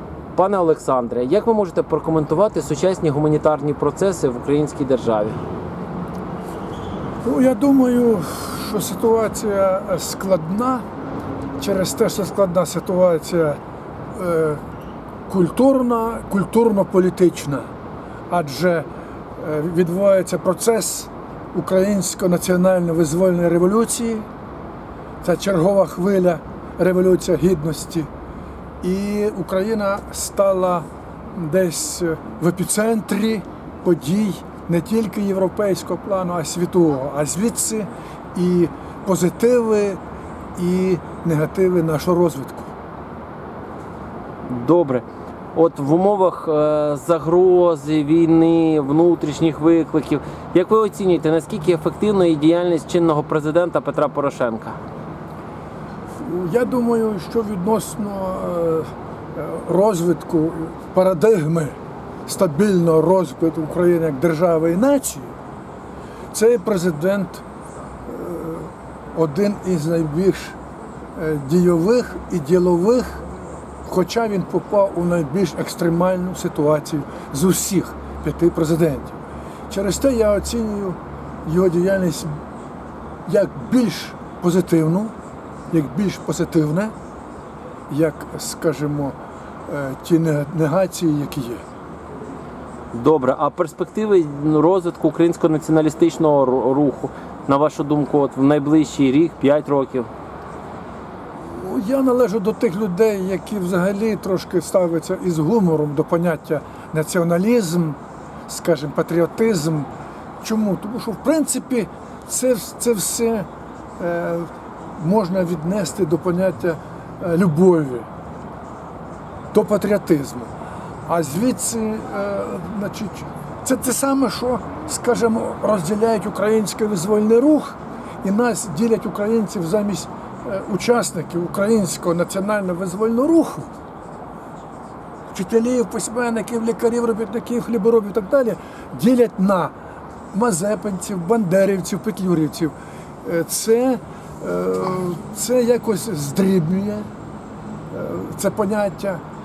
Пане Олександре, як ви можете прокоментувати сучасні гуманітарні процеси в українській державі? Ну, я думаю, що ситуація складна через те, що складна ситуація е, культурна, культурно-політична. Адже е, відбувається процес української національно-визвольної революції, це чергова хвиля Революція Гідності. І Україна стала десь в епіцентрі подій не тільки європейського плану, а світового. А звідси і позитиви, і негативи нашого розвитку. Добре. От в умовах е, загрози, війни, внутрішніх викликів, як ви оцінюєте, наскільки ефективна є діяльність чинного президента Петра Порошенка? Я думаю, що відносно е, е, розвитку парадигми стабільного розвитку України як держави і нації, цей президент один із найбільш дійових і ділових, хоча він попав у найбільш екстремальну ситуацію з усіх п'яти президентів. Через те я оцінюю його діяльність як більш позитивну, як більш позитивне, як, скажімо, е, ті негації, які є. Добре, а перспективи розвитку українського націоналістичного руху, на вашу думку, от в найближчий рік, 5 років? Я належу до тих людей, які взагалі трошки ставляться із гумором до поняття націоналізм, скажімо, патріотизм. Чому? Тому що, в принципі, це, це все е, можна віднести до поняття е, любові, до патріотизму. А звідси, е, значить, це те саме, що, скажімо, розділяють український визвольний рух і нас ділять українців замість учасників українського національного визвольного руху. Вчителів, письменників, лікарів, робітників, хліборобів і так далі ділять на мазепинців, бандерівців, петлюрівців. Е, Це, е, це якось здрібнює е, це поняття, е,